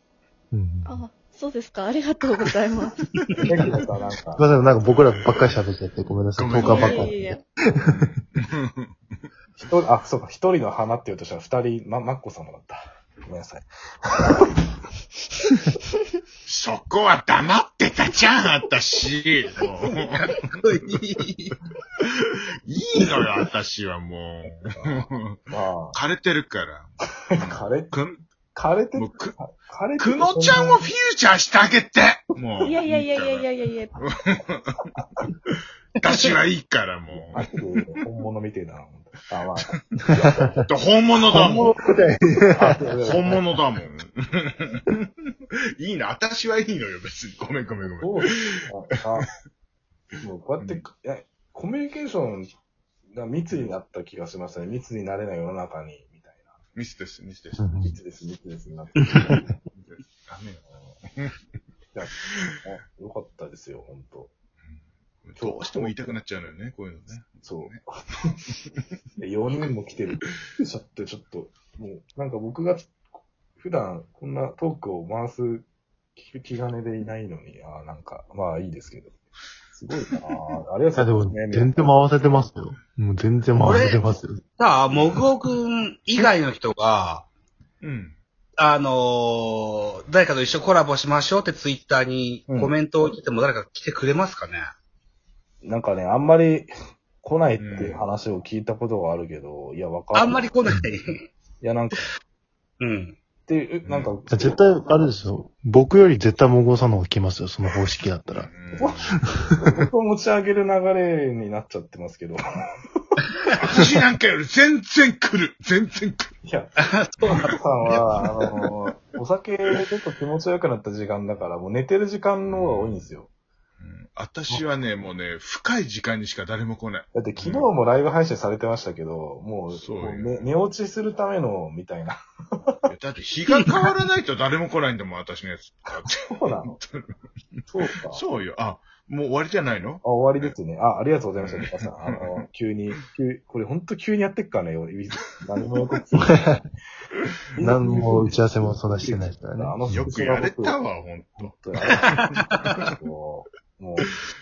うん。あ、そうですか。ありがとうございます。ね久野さんなんかすいません、なんか僕らばっかり喋っちゃってごめんなさい、ごめ10ん日なばっさかいいやいやいり。や一人、あ、そうか、一人の花って言うとしたら二人、ま、マッコ様だった。ごめんなさい。そこは黙ってたじゃん、あたし。もういいのよ、あたしはもう。 ま枯れてるから。あ、枯れ、くん、枯れてもう、く、枯れてくのちゃんをフューチャーしてあげてもう。いやいやいやいやいや。やいやいや。私はいいから、もう。マジで本物みてえだな、本当あ、まあ。だ本物だもん。本物。物だもん。 いいな、私はいいのよ、別に。ごめんごめんごめん。どうしたあ、もうこうやって、いやコミュニケーションが密になった気がしましたね。密になれない世の中に、みたいミスです、ミスです。 な。密です、密ですにな って。いダメよ。やあよかったですよ、本当どうしても言いたくなっちゃうのよね、こういうのね。 そう。で4人も来てる。ちょっと、ちょっと、もう、なんか僕が普段こんなトークを回す聞く気兼ねでいないのに、ああ、なんか、まあいいですけど。すごいな あ。ありがや、でとうごもざいます、、全然回せてますよ。もう全然回せてますよ。 さあ、もぐおくん以外の人が、うん。あのー誰かと一緒にコラボしましょうってツイッターにコメントを来ても誰か来てくれますかね、なんかね、あんまり来ないっていう話を聞いたことがあるけど、いや、わかんない。あんまり。来ない。いや、なんか、うん。っていう、なんか、絶対、あれですよ。僕より絶対もごさんの方が来ますよ、その方式だったら。うん僕を持ち上げる流れになっちゃってますけど。私なんかより全然来る。全然来る。いや、そうさんは、あの、お酒でちょっと気持ちよくなった時間だから、もう寝てる時間の方が多いんですよ。うん私はね、もうね、深い時間にしか誰も来ない。だって昨日もライブ配信されてましたけど、もう、そうよもうね寝落ちするための、みたいな。いやだって日が変わらないと誰も来ないんだもん、私のやつ。そうなのそうか。そうよ。あ、もう終わりじゃないのあ、終わりですね。あ、ありがとうございました、皆さん。あの、急に、急、これ本当急にやってっからね、俺、何も予告する。何も打ち合わせもそんなしてないですからね。あのよくやれた本わ、ほんと。当にあれもう、も